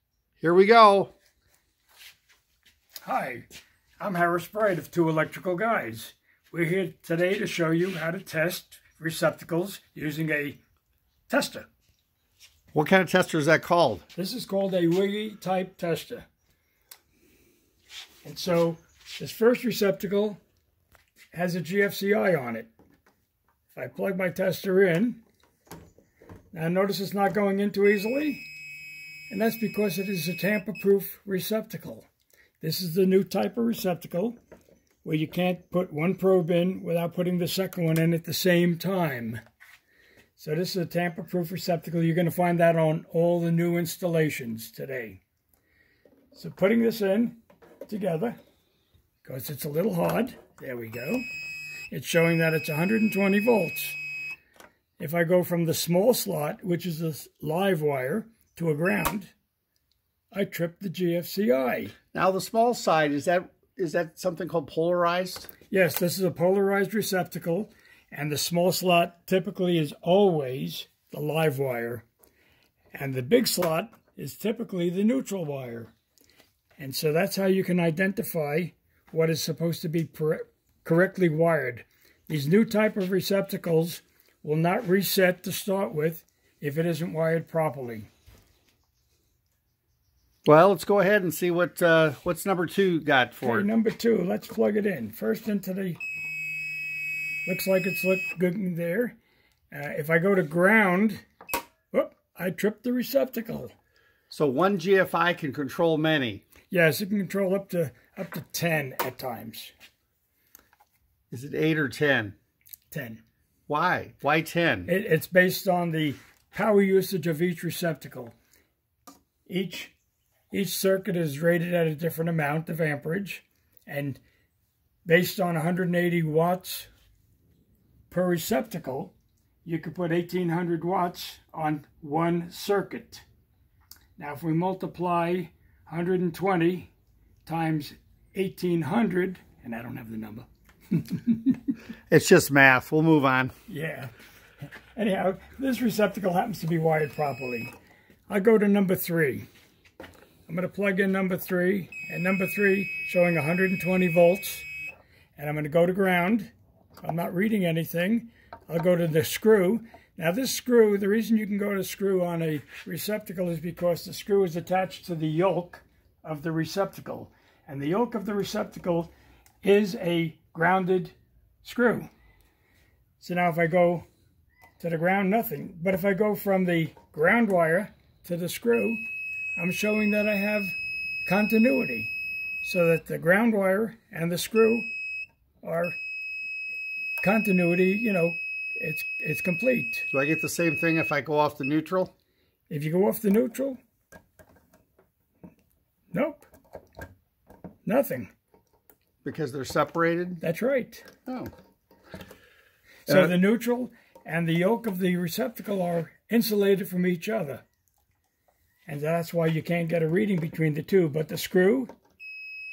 Here we go. Hi, I'm Harris Bright of Two Electrical Guys. We're here today to show you how to test receptacles using a tester. What kind of tester is that called? This is called a Wiggy type tester. And so this first receptacle has a GFCI on it. If I plug my tester in, now notice it's not going in too easily and that's because it is a tamper-proof receptacle. This is the new type of receptacle where you can't put one probe in without putting the second one in at the same time. So this is a tamper-proof receptacle. You're going to find that on all the new installations today. So putting this in together, because it's a little hard, there we go. It's showing that it's 120 volts. If I go from the small slot, which is a live wire, to a ground, I tripped the GFCI. Now the small side, is that is that something called polarized? Yes, this is a polarized receptacle, and the small slot typically is always the live wire. And the big slot is typically the neutral wire. And so that's how you can identify what is supposed to be correctly wired. These new type of receptacles will not reset to start with if it isn't wired properly. Well, let's go ahead and see what uh, what's number two got for okay, it. Number two, let's plug it in. First into the, looks like it's look good in there. Uh, if I go to ground, whoop, I tripped the receptacle. So one GFI can control many. Yes, it can control up to up to 10 at times. Is it 8 or 10? 10. Why? Why 10? It, it's based on the power usage of each receptacle. Each each circuit is rated at a different amount of amperage and based on 180 watts per receptacle, you could put 1800 watts on one circuit. Now if we multiply 120 times 1800, and I don't have the number. it's just math. We'll move on. Yeah. Anyhow, this receptacle happens to be wired properly. I go to number three. I'm going to plug in number three, and number three showing 120 volts. And I'm going to go to ground. I'm not reading anything. I'll go to the screw. Now this screw, the reason you can go to screw on a receptacle is because the screw is attached to the yoke of the receptacle. And the yoke of the receptacle is a grounded screw. So now if I go to the ground, nothing. But if I go from the ground wire to the screw, I'm showing that I have continuity so that the ground wire and the screw are continuity, you know, it's it's complete. Do I get the same thing if I go off the neutral? If you go off the neutral, nope, nothing. Because they're separated? That's right. Oh. So uh, the neutral and the yoke of the receptacle are insulated from each other. And that's why you can't get a reading between the two. But the screw